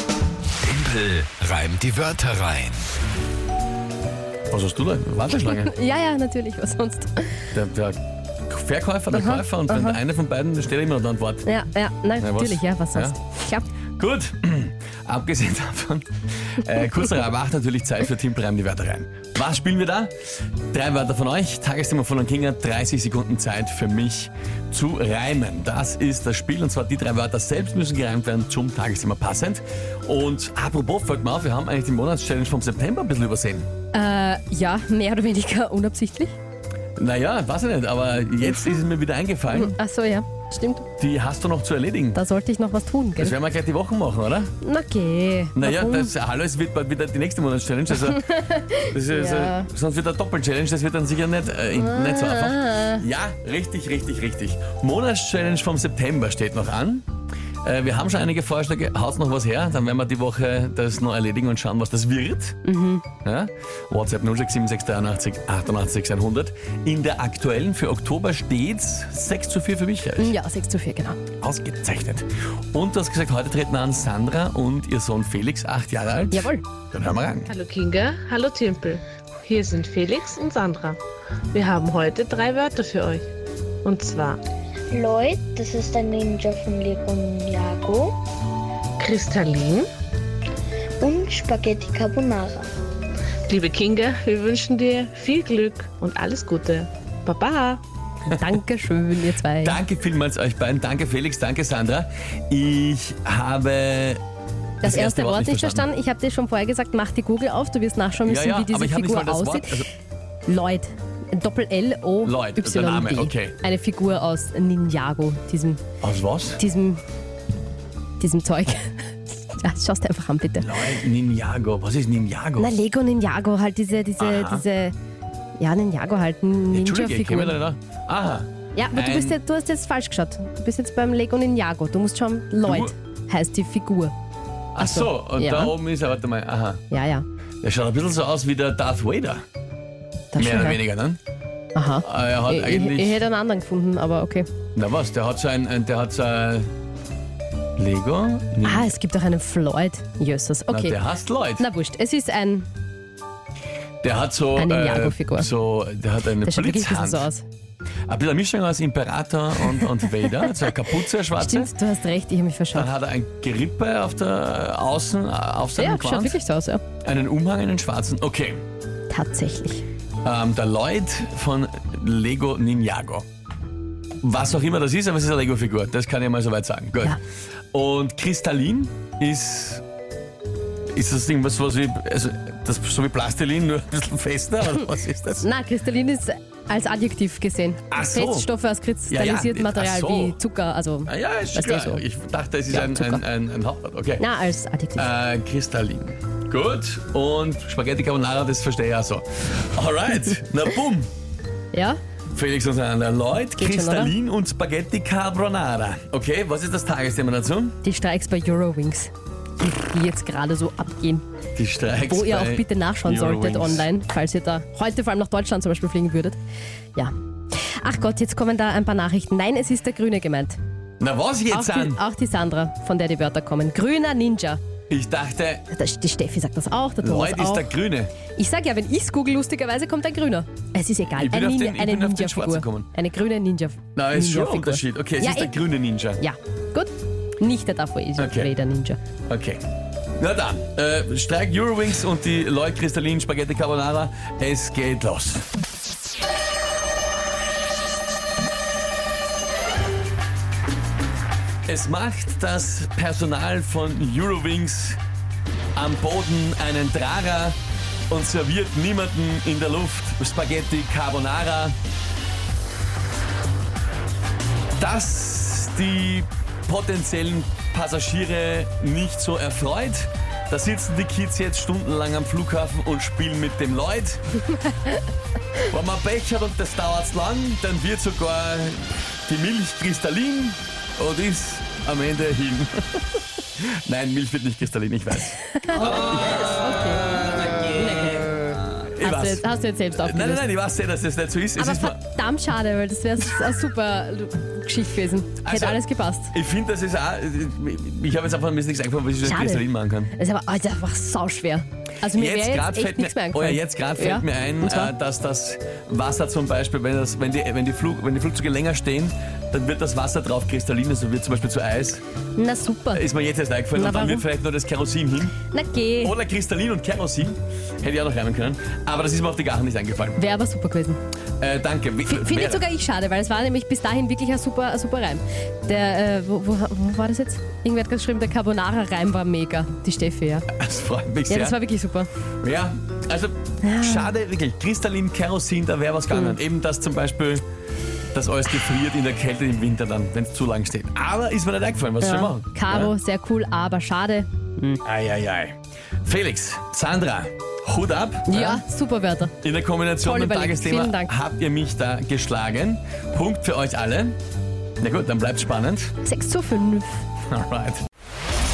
Tempel reimt die Wörter rein. Was hast du da? Warteschlange. Ja, ja, natürlich, was sonst. Der, der Verkäufer, der Käufer und wenn einer von beiden, stelle ich mir dann Wort. Ja, ja, nein, was? natürlich, ja, was sonst. Klar. Gut, abgesehen davon, äh, kurzer Rabach natürlich Zeit für Tim Reim die Wörter rein. Was spielen wir da? Drei Wörter von euch, Tagesthema von Kinger, 30 Sekunden Zeit für mich zu reimen. Das ist das Spiel und zwar die drei Wörter selbst müssen gereimt werden zum Tagesthema passend. Und apropos, fällt mir auf, wir haben eigentlich die Monatschallenge vom September ein bisschen übersehen. Äh, ja, mehr oder weniger unabsichtlich. Naja, weiß ich nicht, aber jetzt ist es mir wieder eingefallen. Ach so, ja, stimmt. Die hast du noch zu erledigen. Da sollte ich noch was tun, Das gell? werden wir gleich die Woche machen, oder? Na, geh. Naja, Warum? das, hallo, es wird bald wieder die nächste Monatschallenge. Also, das ist, Ja. äh, sonst wird eine Doppelchallenge, das wird dann sicher nicht, äh, nicht so einfach. Ja, richtig, richtig, richtig. Monatschallenge vom September steht noch an. Äh, Wir haben schon einige Vorschläge, haut noch was her, dann werden wir die Woche das noch erledigen und schauen, was das wird. Ja? WhatsApp 0676 88 100. In der aktuellen für Oktober steht 6 zu 4 für mich. Ja, 6 zu 4, genau. Ausgezeichnet. Und du hast gesagt, heute treten an Sandra und ihr Sohn Felix, acht Jahre alt. Jawohl. Dann hören wir ran. Hallo Kinga, hallo Timpel. Hier sind Felix und Sandra. Wir haben heute drei Wörter für euch. Und zwar Lloyd, das ist der Ninja von Lego Jago kristallin. und Spaghetti Carbonara. Liebe Kinga, wir wünschen dir viel Glück und alles Gute. Baba! Dankeschön, ihr zwei. Danke vielmals euch beiden. Danke Felix, danke Sandra. Ich habe das, erste Wort nicht verstanden. Ich habe dir schon vorher gesagt, mach die Google auf, du wirst nachschauen müssen, Ja, ja, wie diese aber ich habe nicht mal Figur das Wort. aussieht. Also, Lloyd. Doppel-L-O-Y. Lloyd, der Name, okay. Eine Figur aus Ninjago, diesem, Also, aus was? diesem, diesem Zeug. Ja, schaust dir einfach an, bitte. Leute, Ninjago. Was ist Ninjago? Na, Lego Ninjago, halt diese, diese, Aha. diese, ja, Ninjago halt, Entschuldige, ich kenne mich Ninja-Figur. da nicht aus. Aha. Ja, aber du, Ein- bist ja, du hast jetzt falsch geschaut. Du bist jetzt beim Lego Ninjago. Du musst schauen, Lloyd heißt die Figur. Ach so, und ja. da oben ist er, warte mal, aha. Ja, ja. Der schaut ein bisschen so aus wie der Darth Vader. Das Mehr schon, oder ja. weniger, ne? Aha. Aber Er hat Ich, ich, eigentlich. ich hätte einen anderen gefunden, aber okay. na was, der hat so ein. ein- Der hat so ein Lego? Nin- Ah, es gibt auch einen Floyd. Jösses. Na, Okay. der heißt Lloyd. Na wurscht, es ist ein. Der hat so. Eine äh, Ninjago-Figur. so der hat eine Der schaut wirklich ein bisschen Blitzhand. so aus. Ein bisschen eine Mischung aus Imperator und, und Vader, so eine Kapuze, eine schwarze. Stimmt, du hast recht, ich habe mich Dann verschaut. hat er ein Gerippe auf der äh, Außen, äh, auf seinem Ja, schaut Schwanz, wirklich so aus, ja. einen Umhang, einen schwarzen. Okay, Tatsächlich. ähm, der Lloyd von Lego Ninjago. Was auch immer das ist, aber es ist eine Lego-Figur, das kann ich mal soweit sagen. Gut. Ja. Und Kristallin ist, ist das irgendwas, was wie, also das, so wie Plastilin, nur ein bisschen fester, oder was ist das? Na, Kristallin ist als Adjektiv gesehen. Ach so. Feststoffe aus Ja, ja, kristallisiertem Material ach so. wie Zucker, also. Ah, ja, ist Weißt du, klar. so. Ich dachte, es ist Ja, ein, Zucker. ein, ein, ein Hauptwort. Okay. Na, als Adjektiv. Äh, Kristallin. Gut, und Spaghetti Carbonara, das verstehe ich auch so. Alright, na bumm. Äh. Ja? Felix und Sandra, Lloyd, Geht schon, oder? Kristallin und Spaghetti Carbonara. Okay, was ist das Tagesthema dazu? Die Streiks bei Eurowings, die jetzt gerade so abgehen. Die Streiks. Wo ihr bei auch bitte nachschauen solltet Eurowings. online, falls ihr da heute vor allem nach Deutschland zum Beispiel fliegen würdet. Ja. Ach Gott, jetzt kommen da ein paar Nachrichten. Nein, es ist der Grüne gemeint. Na, was Auch jetzt die, an? auch die Sandra, von der die Wörter kommen. Grüner Ninja. Ich dachte, Das, die Steffi sagt das auch, der Thomas Lloyd ist auch. der Grüne. Ich sag ja, wenn ich google, lustigerweise kommt ein Grüner. Es ist egal. Ich bin ein auf Ninja, den- ich eine bin auf den Schwarzen Ninja-Figur. gekommen. Eine grüne Ninja. Na, ist schon ein Ninja-Figur. Unterschied. Okay, es Ja, ist der eh. grüne Ninja. Ja, gut. Nicht der davor ist Okay. okay. der Ninja. Okay. Na dann, äh, Streik Eurowings und die Lloyd Kristallin Spaghetti Carbonara. Es geht los. Es macht das Personal von Eurowings am Boden einen Drager und serviert niemanden in der Luft Spaghetti Carbonara. dass die potenziellen Passagiere nicht so erfreut. Da sitzen die Kids jetzt stundenlang am Flughafen und spielen mit dem Lloyd. Wenn man Pech hat und das dauert lang, dann wird sogar die Milch kristallin und ist am Ende hin. Nein, Milch wird nicht kristallin, ich weiß. Ich Hast du, weiß. jetzt, hast du jetzt selbst Nein, eh, nein, aufgelöst. nein, ich weiß sehr, dass das nicht so ist. Es Also, Aber ist nur, verdammt schade, weil das wäre eine super Geschichte schick gewesen. Hätte Also- alles gepasst. Ich finde, das ist auch. Ich habe jetzt einfach mir ist nichts eingefallen, was ich statt Schade. Gläser machen kann. Das ist aber also einfach sauschwer. Also mir Jetzt wäre gerade jetzt echt fällt, mir, nichts mehr oh ja, eingefallen. jetzt grad fällt Ja. mir ein, Und zwar? äh, dass das Wasser zum Beispiel, wenn, das, wenn, die, wenn, die Flug, wenn die Flugzeuge länger stehen, dann wird das Wasser drauf kristalliner, so wird zum Beispiel zu Eis. Na super. Ist mir jetzt erst eingefallen Na, und dann warum? wird vielleicht nur das Kerosin hin. Na geh. Oder Kristallin und Kerosin. Hätte ich auch noch reimen können. Aber das ist mir auf die Gachen nicht eingefallen. Wäre aber super gewesen. Äh, danke. Wie- Finde Vera. ich sogar ich schade, weil es war nämlich bis dahin wirklich ein super, ein super Reim. Der, äh, wo, wo, wo war das jetzt? Irgendwer hat geschrieben, der Carbonara-Reim war mega. Die Steffi, ja. Das freut mich Ja, sehr. das war wirklich super. Ja, also schade, wirklich. Kristallin, Kerosin, da wäre was Hm. gegangen. Eben das zum Beispiel, dass alles gefriert in der Kälte im Winter dann, wenn es zu lang steht. Aber ist mir nicht eingefallen, was soll ich machen? Caro, sehr cool, aber schade. Eieiei. Felix, Sandra, Hut ab. Ja, super Wörter. In der Kombination Toll mit dem überlegt. Tagesthema Vielen Dank. habt ihr mich da geschlagen. Punkt für euch alle. Na gut, dann bleibt spannend. 6 zu 5. Alright.